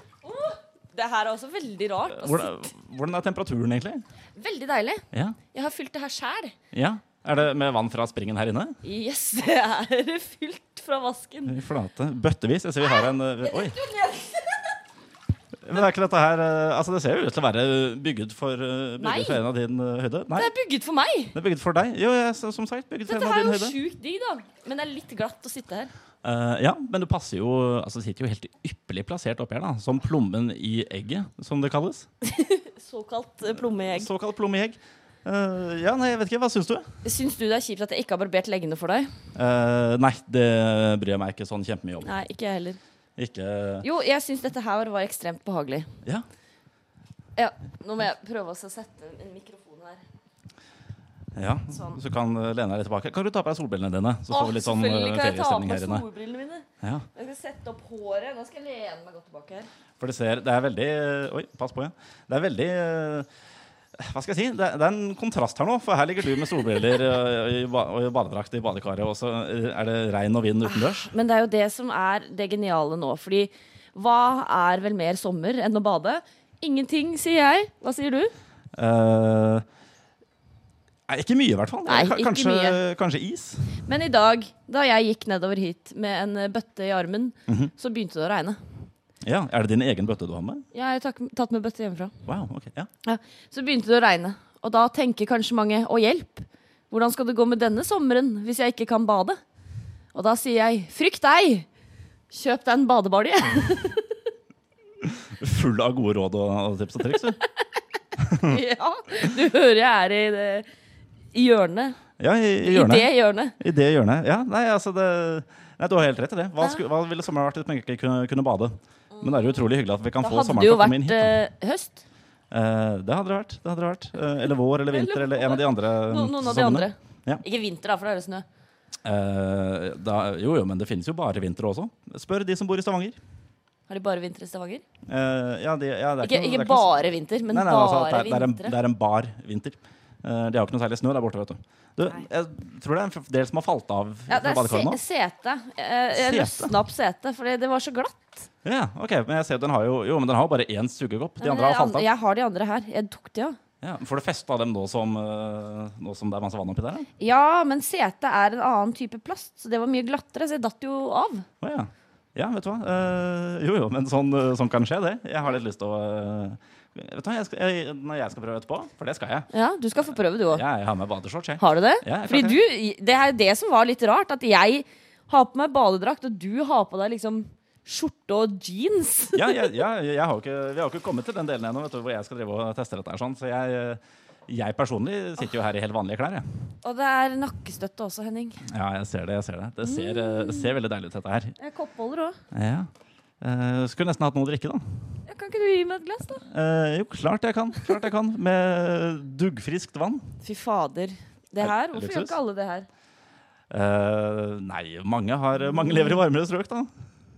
Det her er også veldig rart. å Hvordan, hvordan er temperaturen, egentlig? si. Veldig deilig. Ja. Jeg har fylt det her sjæl. ja. Er det med vann fra springen her inne? Yes, det er fylt fra vasken. I Flate. Bøttevis. Jeg ser vi har en eh, Oi. Men det er ikke dette her eh, Altså, det ser jo ut til å være bygget for, eh, Nei. bygget for en av din eh, høyde. Nei. Det er bygget for meg. Det er bygget for deg. Jo, jeg, er som sagt, bygget for Dette en av her er din jo høyde. sjukt digg, da. Men det er litt glatt å sitte her. Eh, ja, men du passer jo Altså, du sitter jo helt ypperlig plassert oppi her, da. Som plommen i egget, som det kalles. Såkalt eh, plommeegg. Såkalt plomme i egg. Eh, ja, nei, jeg vet ikke. Hva syns du? Syns du det er kjipt at jeg ikke har barbert leggene for deg? Eh, nei, det bryr jeg meg ikke sånn kjempemye om. Nei, ikke jeg heller. Ikke Jo, jeg syns dette her var ekstremt behagelig. Ja. Ja, nå må jeg prøve også å sette en mikrofon her. ja. Sånn. Så kan eh, lene deg litt tilbake. Kan du ta på deg solbrillene dine? Så Å, får vi litt sånn selvfølgelig eh, kan jeg ta av feriestemning meg her inne. solbrillene mine. Ja. Jeg skal sette opp håret. Nå skal jeg lene meg godt tilbake her. For det ser Det er veldig Oi, pass på, ja. Det er veldig eh, hva skal jeg si? Det, det er en kontrast her nå, for her ligger du med solbriller og i ba- og i badedrakt i badekaret, og så eh, er det regn og vind utendørs. Men det er jo det som er det geniale nå. Fordi hva er vel mer sommer enn å bade? Ingenting, sier jeg. Hva sier du? Eh, nei, ikke mye, i hvert fall. Nei, Ka- ikke kanskje, mye. kanskje is. Men i dag, da jeg gikk nedover hit med en eh, bøtte i armen, Mhm. så begynte det å regne. Ja, Er det din egen bøtte du har med? Jeg har tak- tatt med bøtte hjemmefra. Wow, ok, ja. Ja. Så begynte det å regne. Og da tenker kanskje mange å hjelp. Hvordan skal det gå med denne sommeren hvis jeg ikke kan bade? Og da sier jeg frykt deg! Kjøp deg en badebalje. Full av gode råd og, og tips og triks. du. ja, du hører jeg er i det i hjørnet. Ja, i, i I hjørnet. det hjørnet. I det hjørnet. Ja, nei, altså det, nei, du har helt rett i det. Hva, sku, hva ville sommeren vært uten jeg ikke kunne, kunne bade? Men det er jo utrolig hyggelig at vi kan Mm. Da få hadde det sommeren til jo å komme inn vært hit. da. eh, høst. Eh, det hadde det vært. det hadde det vært. Eh, eller vår eller vinter eller en av de andre mm, No, noen av de sesongene. andre. Ja. Ikke vinter, da, for da er det snø. Eh, da, jo, jo, men det finnes jo bare vinter også. Spør de som bor i Stavanger. Har de bare vinter i Stavanger? Eh, ja, de, ja, det er Ikke, noe- det ikke er noe- bare vinter, men Nei, nei, bare altså, at det, er, det, er en, vintre. det er en bar vinter. Eh, de har ikke noe særlig snø der borte, vet du. du jeg tror det er en f- del som har falt av Ja, fra det er badekarene. se sete. Eh, Jeg Sete? løsna opp setet, for det var så glatt. Ja, ok, men jeg ser at den har jo, jo, men den har jo bare én sugekopp. De andre har falt av. Jeg har de andre her. Jeg tok de av. Ja, får du festa dem nå som, eh, nå som det er masse vann oppi der? da? Ja, men sete er en annen type plast, så det var mye glattere, så jeg datt jo av. Å ja. ja, vet du hva. Eh, jo jo, men sånn, eh, sånn kan skje, det. Jeg har litt lyst til å eh, Vet du hva, jeg skal, jeg, Når jeg skal prøve etterpå, for det skal jeg Ja, du skal få prøve, du òg. Ja, Jeg har med badeshorts, jeg. Har du det? Ja, jeg er Fordi klart du, det er jo det som var litt rart, at jeg har på meg badedrakt, og du har på deg liksom skjorte og jeans. Ja, jeg, ja, jeg har jo ikke, vi har jo ikke kommet til den delen ennå vet du, hvor jeg skal drive og teste dette. her sånn, Så jeg, eh, jeg personlig sitter jo her i helt vanlige klær. Jeg. Og det er nakkestøtte også, Henning. Ja, jeg ser det. jeg ser Det Det ser, eh, det ser veldig deilig ut, dette her. Jeg koppholder òg. Ja. Ja. Eh, skulle nesten hatt noe å drikke, da. Kan ikke du gi meg et glass, da? Eh, jo, klart jeg kan. klart jeg kan Med duggfriskt vann. Fy fader. Det Er- her? Hvorfor gjør luksus? ikke alle det her? Eh, nei, mange, har, mange lever i varmere strøk, da.